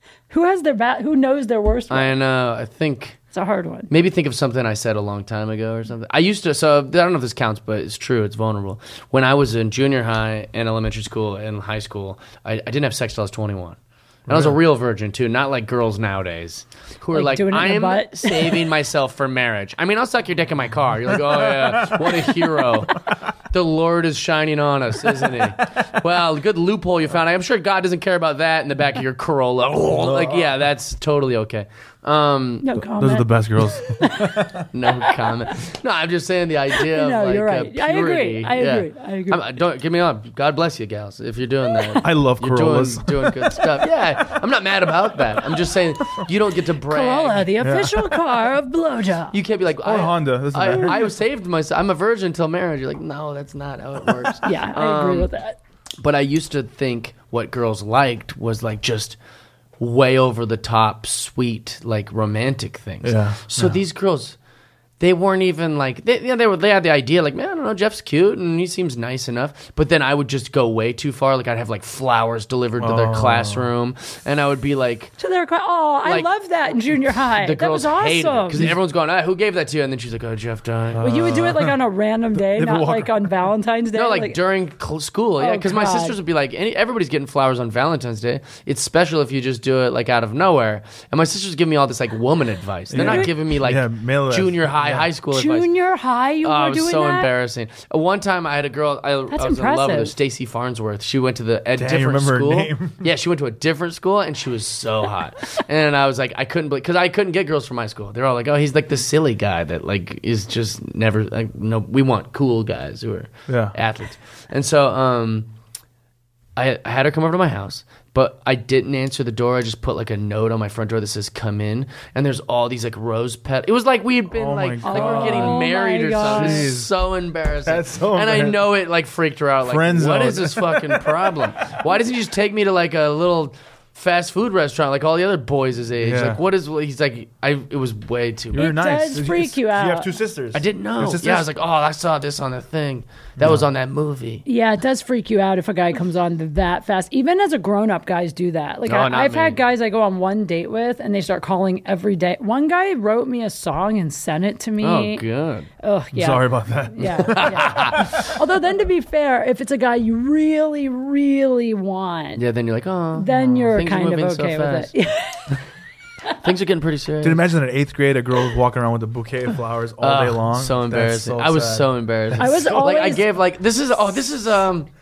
Who has their bat? Who knows their worst one? I know. I think it's a hard one. maybe think of something I said a long time ago or something. I used to. So I don't know if this counts, but it's true. It's vulnerable. When I was in junior high and elementary school and high school, I, I didn't have sex till I was twenty one. And I was a real virgin too, not like girls nowadays who are Like like, doing it in your I'm butt?" saving myself for marriage. I mean, I'll suck your dick in my car. You're like, oh yeah, what a hero. The Lord is shining on us, isn't he? Well, good loophole you found. I'm sure God doesn't care about that in the back of your Corolla. Like, yeah, that's totally okay. Um, No comment. Those are the best girls. no comment. No, I'm just saying the idea. No, of like you're uh, right. I agree. purity. I agree. I agree. I'm- uh, don't get me on. God bless you, gals. If you're doing that, I love you're Corollas. Doing, doing good stuff. Yeah, I'm not mad about that. I'm just saying you don't get to brag. Corolla, the official car of blowjob. You can't be like I, Honda, doesn't I, matter. I saved myself. I'm a virgin till marriage. You're like, no, that's not how it works. yeah, I Um, agree with that. But I used to think what girls liked was like just way over the top, sweet, like romantic things. Yeah. So these girls, they weren't even like they, you know, they were they had the idea like man I don't know Jeff's cute and he seems nice enough but then I would just go way too far like I'd have like flowers delivered to Oh. their classroom and I would be like to their class. Oh, I Like, love that in junior high. that the girls was awesome. because everyone's going ah, who gave that to you and then she's like oh Jeff died Well, you would do it like on a random day, they not walk like on Valentine's Day. no like, during cl- school yeah Oh, because my God. sisters would be like any, everybody's getting flowers on Valentine's Day it's special if you just do it like out of nowhere and my sisters give me all this like woman advice they're Yeah. not giving me like Yeah, male advice. junior high Yeah. high school advice junior high, you Oh, were I was doing so that. embarrassing. Uh, One time, I had a girl. I, I was in love with her, impressive. Stacy Farnsworth. She went to the a Damn, you different remember her school. name. yeah, she went to a different school, and she was so hot. and I was like, I couldn't believe because I couldn't get girls from my school. They're all like, oh, he's like the silly guy that like is just never like no. We want cool guys who are Yeah. athletes. And so, um, I, I had her come over to my house, but I didn't answer the door. I just put like a note on my front door that says "Come in," and there's all these like rose pet. It was like we had been Oh my like, like we were God. getting Oh married my or something. This Jeez. is so embarrassing. That's so And I embarrassing. know it like freaked her out. Like, Friend what zone. is this fucking problem? Why doesn't he just take me to like a little fast food restaurant like all the other boys his age? Yeah. Like, what is? He's like, I. It was way too. You're It nice. does freak you out. You have two sisters. I didn't know. sisters? Yeah, I was like, oh, I saw this on the thing. That was on that movie. Yeah, it does freak you out if a guy comes on that fast. Even as a grown up, guys do that. Like No, not I, I've me. had guys I go on one date with, and they start calling every day. One guy wrote me a song and sent it to me. Oh, good. Ugh, yeah. Sorry about that. Yeah. yeah. Although then, to be fair, if it's a guy you really, really want, Yeah, then you're like, oh. then you're things are kind of moving so okay with fast. it. Things are getting pretty serious. Dude, imagine in eighth grade, a girl walking around with a bouquet of flowers all day Ugh, long. Ah, So That's embarrassing. I was sad. so embarrassed. I was like I always- gave like this is oh this is um